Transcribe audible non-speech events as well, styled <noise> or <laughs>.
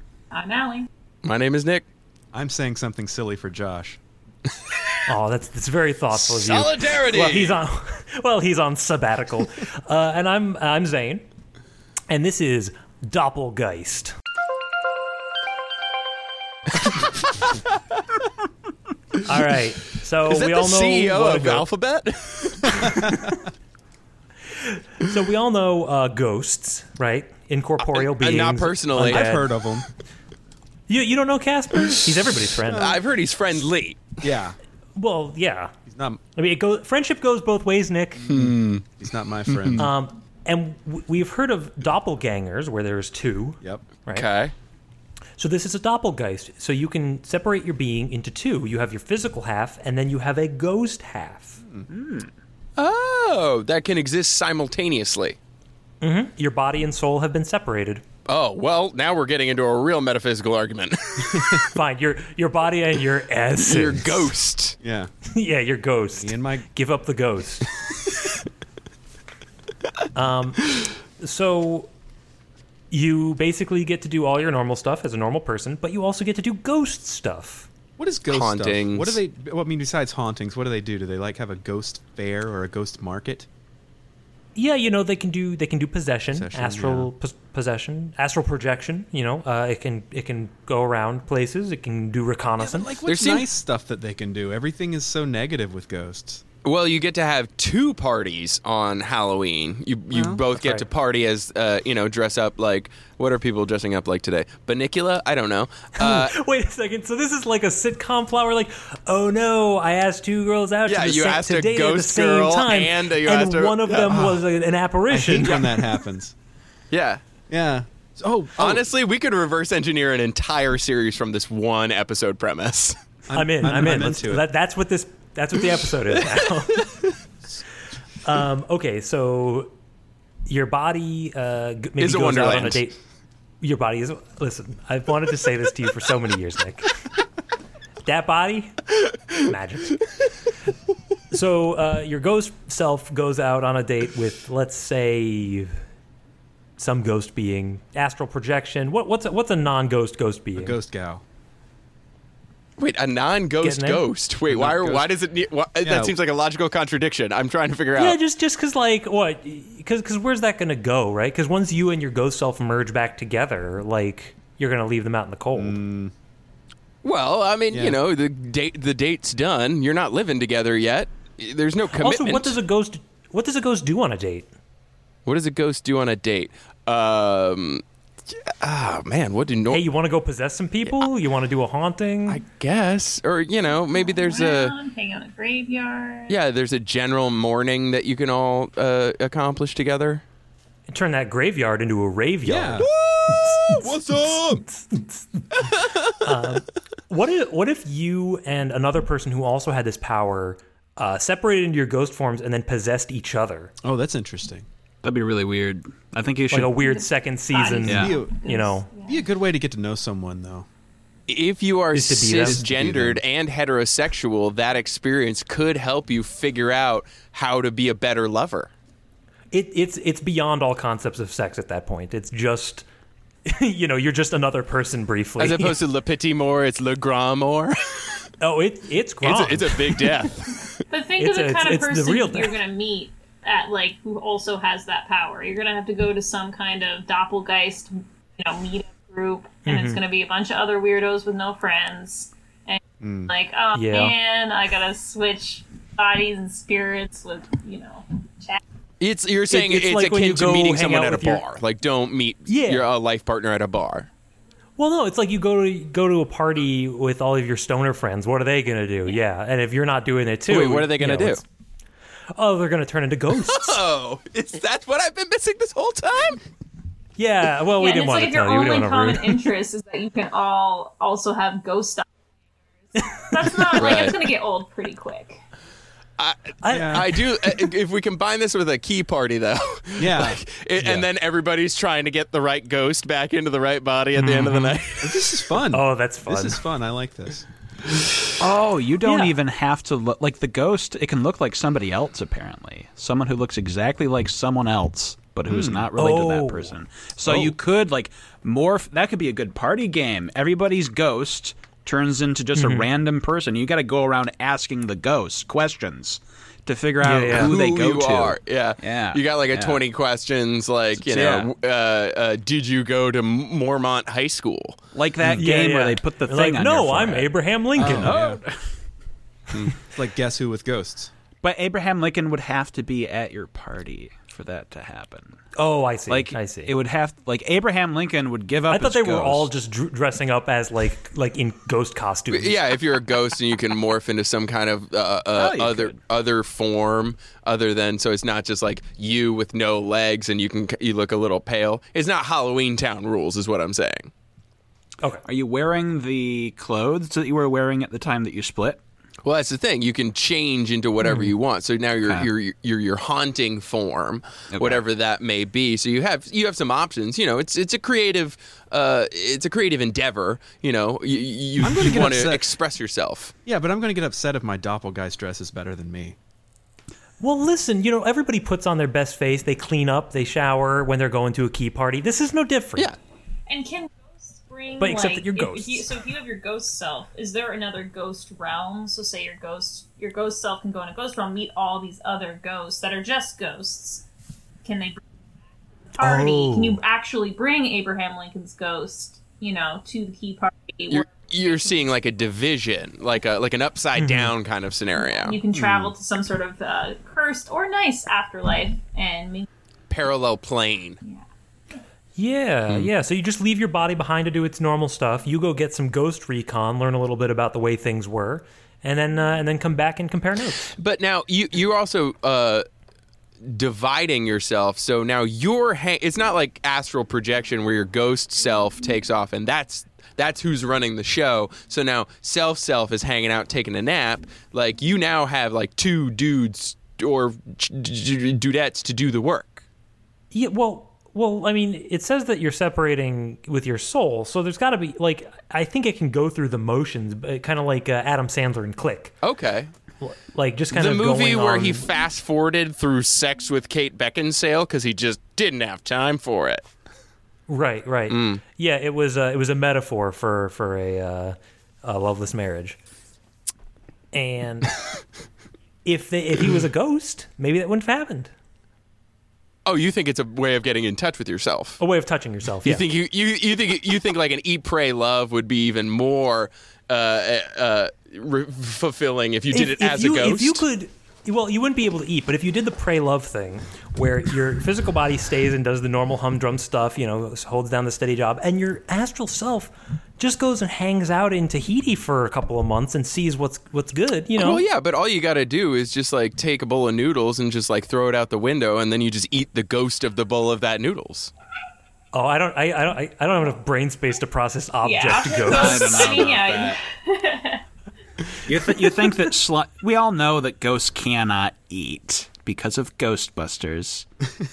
I'm Allie. My name is Nick. I'm saying something silly for Josh. Oh, that's that's very thoughtful of you. Solidarity! Well, he's on. <laughs> Well, he's on <laughs> sabbatical, uh, and I'm I'm Zane, and this is <laughs> Doppelgeist. all right, so Is that we the all know CEO what a of goat- Alphabet? So we all know uh, ghosts, right? Incorporeal Uh, beings. not personally. I've Yeah. heard of him. You you don't know Casper? He's everybody's friend. <laughs> I've heard he's friendly. Yeah, well, yeah. he's not. I mean, it goes, friendship goes both ways, Nick. He's not my <laughs> friend. Um, and w- we've heard of doppelgangers, where there's two. yep. Right. Okay. So this is a doppelgeist. So you can separate your being into two. You have your physical half, and then you have a ghost half. Oh, that can exist simultaneously. Your body and soul have been separated. Oh, well, now we're getting into a real metaphysical argument. <laughs> Fine. Your your body and your essence. Your ghost. Yeah. <laughs> yeah, your ghost. Me and my give up the <laughs> ghost. um, so you basically get to do all your normal stuff as a normal person, but you also get to do ghost stuff. what is ghost Hauntings. stuff? What do they? Well, I mean, besides hauntings, what do they do? Do they like have a ghost fair or a ghost market? Yeah, you know they can do they can do possession, Possession, astral pos- possession, astral projection. You know, uh, it can it can go around places. It can do reconnaissance. Like There what's seem- nice stuff that they can do? Everything is so negative with <laughs> ghosts. Well, you get to have two parties on Halloween. You you both get right. to party as uh, you know, dress up like what are people dressing up like today? Banicula? I don't know. Uh, <laughs> Wait a second. So this is like a sitcom flower. Like, oh no, I asked two girls out Yeah, to the you set asked to a date at the ghost same girl time, and, uh, you asked her- one of them was <laughs> a- an apparition. Hate when that happens. yeah. Yeah. Oh, oh, Honestly, we could reverse engineer an entire series from this one episode premise. <laughs> I'm, in. I'm, I'm- in. I'm Let's- into it. That, that's what this. That's what the episode is now. <laughs> um, okay, so your body uh, g- maybe Is a goes out on a wonderland. date. Your body is. Listen, I've wanted to say this to you for so many years, Nick. That body, magic. So uh, your ghost self goes out on a date with, let's say, some ghost being, astral projection. What, what's a, what's a non-ghost ghost being? ghost gal. Wait, a non-ghost Getting there? ghost. Wait, why? Are, non-ghost. why does it? need- Why, Yeah. That seems like a logical contradiction. I'm trying to figure Yeah, out. just just because like what? Because where's that gonna go, right? Because once you and your ghost self merge back together, like you're gonna leave them out in the cold. Well, I mean, Yeah. you know, the date the date's done. You're not living together yet. There's no commitment. also, what does a ghost what does a ghost do on a date? What does a ghost do on a date? Um, ah, man, what do no? Hey, you want to go possess some people? You want to do a haunting? I guess, or you know, maybe there's a Around, hang out in a graveyard. yeah, there's a general mourning that you can all uh, accomplish together. Turn that graveyard into a Yeah. raveyard. What's up? What if what if you and another person who also had this power uh, separated into your ghost forms and then possessed each other, Oh, that's interesting. That'd be really weird. I think you should. like a weird second season? Yeah. Be, a, You know, be a good way to get to know someone, though. If you are Is to be them. cisgendered and heterosexual, that experience could help you figure out how to be a better lover. it, it's it's beyond all concepts of sex at that point. It's just <laughs> you know you're just another person briefly. As opposed to Le Petit Mort, it's Le Grand Mort. <laughs> <laughs> oh, it it's It's Grom. a, it's a big death. But think It's of the a- kind it's- it's of the person real you're thing. going to meet at like who also has that power. You're going to have to go to some kind of doppelgeist, you know, meetup group, and Mm-hmm. it's going to be a bunch of other weirdos with no friends. And Mm. like, oh Yeah. man, I gotta switch bodies and spirits with you know. Chat. It's you're saying it's it's, like when you akin to go meeting hang someone out at a with your- bar. Like, don't meet Yeah. your uh, life partner at a bar. well, no, it's like you go to go to a party with all of your stoner friends. What are they gonna do? Yeah, and if you're not doing it too, Wait, what are they you gonna know, do? it's- Oh, they're gonna turn into <laughs> ghosts. Oh, is that what I've been missing this whole time? yeah, well, we didn't yeah, and it's want like if to your tell you. We only didn't want common to ruin. interest is that you can all also have <laughs> ghost. doppelgangers. That's not like Right. it's gonna get old pretty quick. I- Yeah. I do. uh, If we combine this with a key party, though, <laughs> <laughs> Yeah. it, Yeah. and then everybody's trying to get the right ghost back into the right body at the end of the Mm-hmm. night. this is fun. Oh, that's fun. This is fun. I like this. oh, you don't Yeah. even have to look like the ghost. It can look like somebody else. Apparently, someone who looks exactly like someone else. but who's not related to Oh. that person. So you could like morph. That could be a good party game. Everybody's ghost turns into just Mm-hmm. a random person. You got to go around asking the ghost questions to figure out yeah. who, they go you to. Are. Yeah. Yeah, You got like a yeah. 20 questions, like, you Yeah. know, uh, uh, did you go to M- Mormont High School? Like that game where they put the They're thing like, on your No, I'm forehead." Abraham Oh. Lincoln. <laughs> It's Hmm. like guess who with ghosts. But Abraham Lincoln would have to be at your party for that to happen. oh, I see. Like I see. It would have like Abraham Lincoln would give up. I thought his they were ghost. all just dr- dressing up as like like in ghost costumes. Yeah, if you're a ghost and you can morph into some kind of uh, uh, Oh, you other could. other form other than so it's not just like you with no legs and you can you look a little pale. It's not Halloween Town rules, is what I'm saying. Okay. Are you wearing the clothes that you were wearing at the time that you split? Well, that's the thing. You can change into Hmm. whatever you want. So now you're Okay. you're you're your haunting form, whatever that may be. So you have you have some options. You know, it's it's a creative uh, it's a creative endeavor. You know, you, you, I'm gonna you get want to upset. express yourself. Yeah, but I'm going to get upset if my doppelgeist dress is better than me. Well, listen, you know, everybody puts on their best face. They clean up, they shower when they're going to a key party. This is no different. Yeah. And can ghosts bring? But except like, that you're if- if you- ghosts. so if you have your ghost self, is there another ghost realm? So say your ghost, your ghost self can go in a ghost realm, meet all these other ghosts that are just ghosts. Can they bring them to the party? Oh. Can you actually bring Abraham Lincoln's ghost? You know, to the key party. You're Where you're seeing like a division, like a like an Mm-hmm. upside down kind of scenario, you can travel to some sort of uh, cursed or nice afterlife and meet parallel plane. Yeah, Hmm. yeah. So you just leave your body behind to do its normal stuff. You go get some ghost recon, learn a little bit about the way things were, and then uh, and then come back and compare notes. But now you you're also uh, dividing yourself. So now you're ha- it's not like astral projection where your ghost self takes off and that's that's who's running the show. So now self self is hanging out taking a nap. Like you now have like two dudes or ch- d- d- dudettes to do the work. Yeah. Well, well. I mean, it says that you're separating with your soul, so there's got to be like I think it can go through the motions, kind of like uh, Adam Sandler and Click, Okay. like just kind The of movie going where on- he fast forwarded through sex with Kate Beckinsale because he just didn't have time for it. Right, right. Mm. Yeah, it was uh, it was a metaphor for for a, uh, a loveless marriage. <laughs> And if they, if he was a ghost, maybe that wouldn't have happened. Oh, you think it's a way of getting in touch with yourself? A way of touching yourself. Yeah. You think you, you, you think you think like an eat pray love would be even more uh, uh, re- fulfilling if you did it as you, a ghost. If you could, well, you wouldn't be able to eat, but if you did the pray love thing, where your physical body stays and does the normal humdrum stuff, you know, holds down the steady job, and your astral self just goes and hangs out in Tahiti for a couple of months and sees what's what's good, you know. well, yeah, but all you got to do is just like take a bowl of noodles and just like throw it out the window, and then you just eat the ghost of the bowl of that noodles. Oh, I don't, I, I don't, I, I don't have enough brain space to process object yeah. ghosts. I don't know I mean, about yeah, You, th- you think that sli- we all know that ghosts cannot eat because of Ghostbusters,